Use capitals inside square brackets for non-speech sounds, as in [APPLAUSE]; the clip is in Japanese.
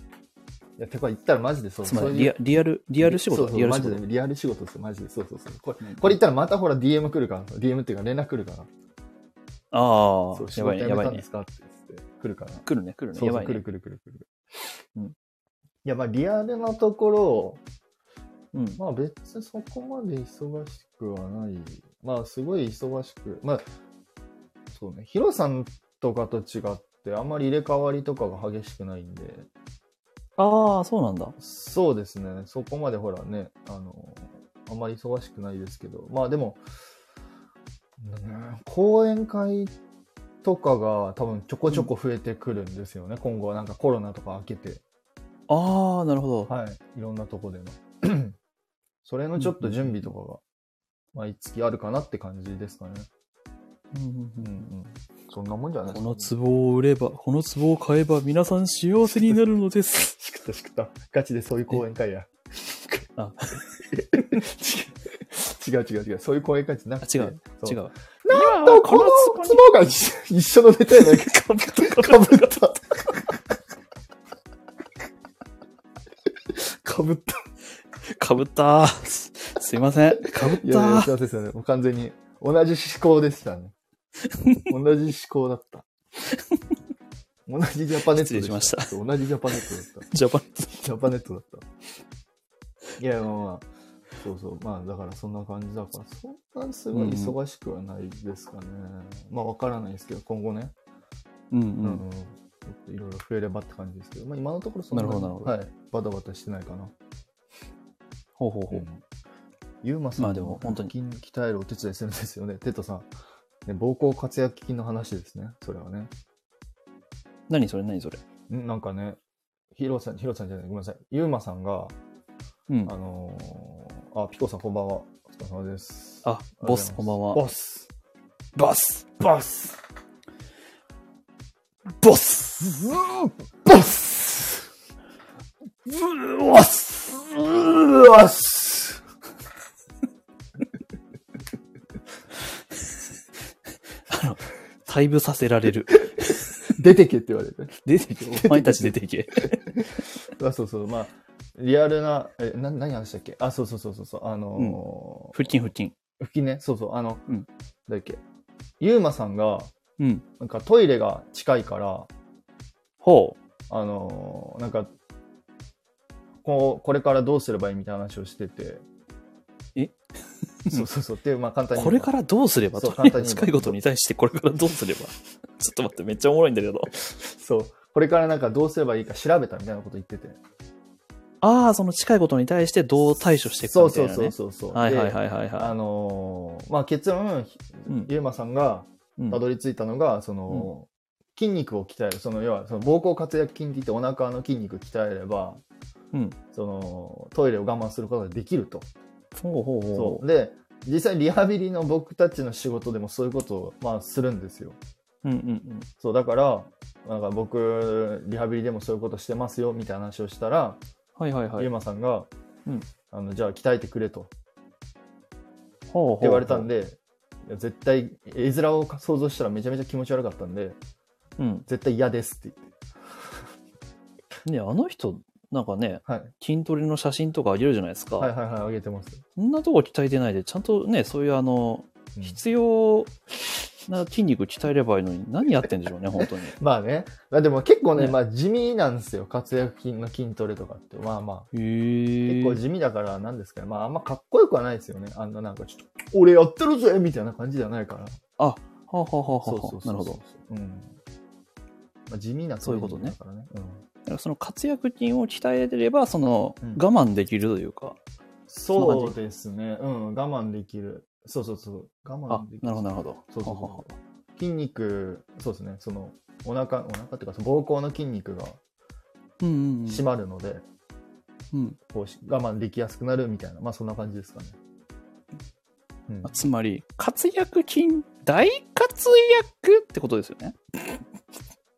いや、てか言ったらマジでそう。つまそういりうリアリアル、リアル仕そ事うだそうリアルマ仕ジ事。でリアル仕事ですよマジでそうそうそうこれうんこれ言ったらまたほら DM 来るから DM っていうか連絡来るからあそうあ、仕や事ばいね、辞めやばたんいでね。すかって言って来るから来るね、来るそね、うそやばうい来るね。来る来る来るうんいやまあリアルなところうん。まあ別にそこまで忙しくはないまあすごい忙しくまあそうねヒロさんとかと違ってあんまり入れ替わりとかが激しくないんでああ、そうなんだ。そうですね、そこまでほらね、あの、あまり忙しくないですけど、まあでも、うん講演会とかが多分ちょこちょこ増えてくるんですよね、今後はなんかコロナとか明けて、ああ、なるほど。はい、いろんなとこでの。 [CLEARS THROAT] それのちょっと準備とかが、毎月あるかなって感じですかね。うんうんううんんうん。そんなもんじゃないこですか、の壺を売れば、この壺を買えば皆さん幸せになるのです。しくったしくった。ガチでそういう講演会や。あ [LAUGHS] 違う違う違う。そういう講演会じゃなくて。あ違うそう違う。なんとこのツボが一緒一緒のネタやない [LAUGHS] か。かぶった。かぶ [LAUGHS] った。かぶった。かぶったー。すすいません。かぶったいやいや、ーす。いませんすいません。もう完全に同じ思考でした [LAUGHS] ね。同じ思考だった。同じジャパネットで失礼しましたそう同じジャパネットだっジャパン。た。ジャパネットだった。いや、まあまあ。そうそう。まあ、だからそんな感じだから、そんなすごい忙しくはないですかね。まあ、わからないですけど、今後ね。うんううんうん。ん、いろいろ増えればって感じですけど、まあ、今のところそんなになるほどなるほどはい、バタバタしてないかな。ほうほうほうう。んゆうまさんまあでも本当に腹筋鍛えるお手伝いするんですよね。テトさん。ね、膀胱活躍筋の話ですね。それはね。何それ何それ。んなんかね、ヒロさん、ヒロさんじゃない、ごめんなさい。ゆうまさんが、うんあ。のーあ、ピコさんこんばんは。お疲れ様です。あ、ありがとうございますボス、こんばんは。ボスボスボスボボススボスボス退部させら [LAUGHS] れる。出てけって言われて。出てけ。お前たち出てけ。あそうそう、まあ、リアルな、え、な何話したっけあ、そうそうそうそうそう、あの腹筋腹筋。ー、吹きね、そうそう、あの、うんだっけ、ゆうまさんが、うん。なんかトイレが近いから、ほう。あのー、なんか、こう、これからどうすればいいみたいな話をしてて。え [LAUGHS] そうそうそう。っていう、まあ簡単にこ言えれば。からどうすればそとう簡単に言えば近いことに対してこれからどうすればちょっと待って、めっちゃおもろいんだけど。そう。これからなんかどうすればいいか調べたみたいなこと言ってて。ああ、その近いことに対してどう対処していくかそうみたそいうなそうね。そうそう。はいはいではいはいあはのーまあ結論、い。うんゆうまさんがうんたどり着いたのが、その、筋肉を鍛える。その、要は、その、膀胱活躍筋って言ってお腹の筋肉鍛えれば、うんその、トイレを我慢することができると。ほうほうそほう。で、実際リハビリの僕たちの仕事でもそういうことを、まあ、するんですよ。う。うんうんうん。そう、だから、なんか僕、リハビリでもそういうことしてますよ、みたいな話をしたら、はいはいはい。ゆうまさんが、うんあの、じゃあ鍛えてくれと。ほうほっうて言われたん。で、いや絶対、絵面を想像したらめちゃめちゃ気持ち悪かったんで、うん。絶対嫌ですって言って。ねあの人、なんかね、はい。筋トレの写真とかあげるじゃないですか。はいはいはい、あげてます。そんなとこ鍛えてないで、ちゃんとね、そういうあの、うん必要な筋肉鍛えればいいのに、何やってんでしょう [LAUGHS] ね、本当に。まあね。まあでも結構ね、ねまあ地味なんですよ。活躍筋の筋トレとかって。まあまあ。へ結え。構地味だからなんですかね。まああんまかっこよくはないですよね。あんななんかちょっと、俺やってるぜみたいな感じじゃないから。はあ、はあはあはあそうはそうそうあ、なるほど。。うん。まあ地味なそういうことねトレーニングだからね。うん。だからその活躍筋を鍛えてれば、その、うん我慢できるというか。そそうですね。うん。我慢できる。そうそうそう。我あ慢でき、る。なるほど、なるほど。そうそうそうはあはあは筋肉、そうですね。その、お腹、お腹っていうか、その膀胱の筋肉があうんうんうん。締まるので、うんこうし我慢できやすくなるみたいな、まあそんな感じですかね。うんあ、つまり、活躍筋、大活躍ってことですよね。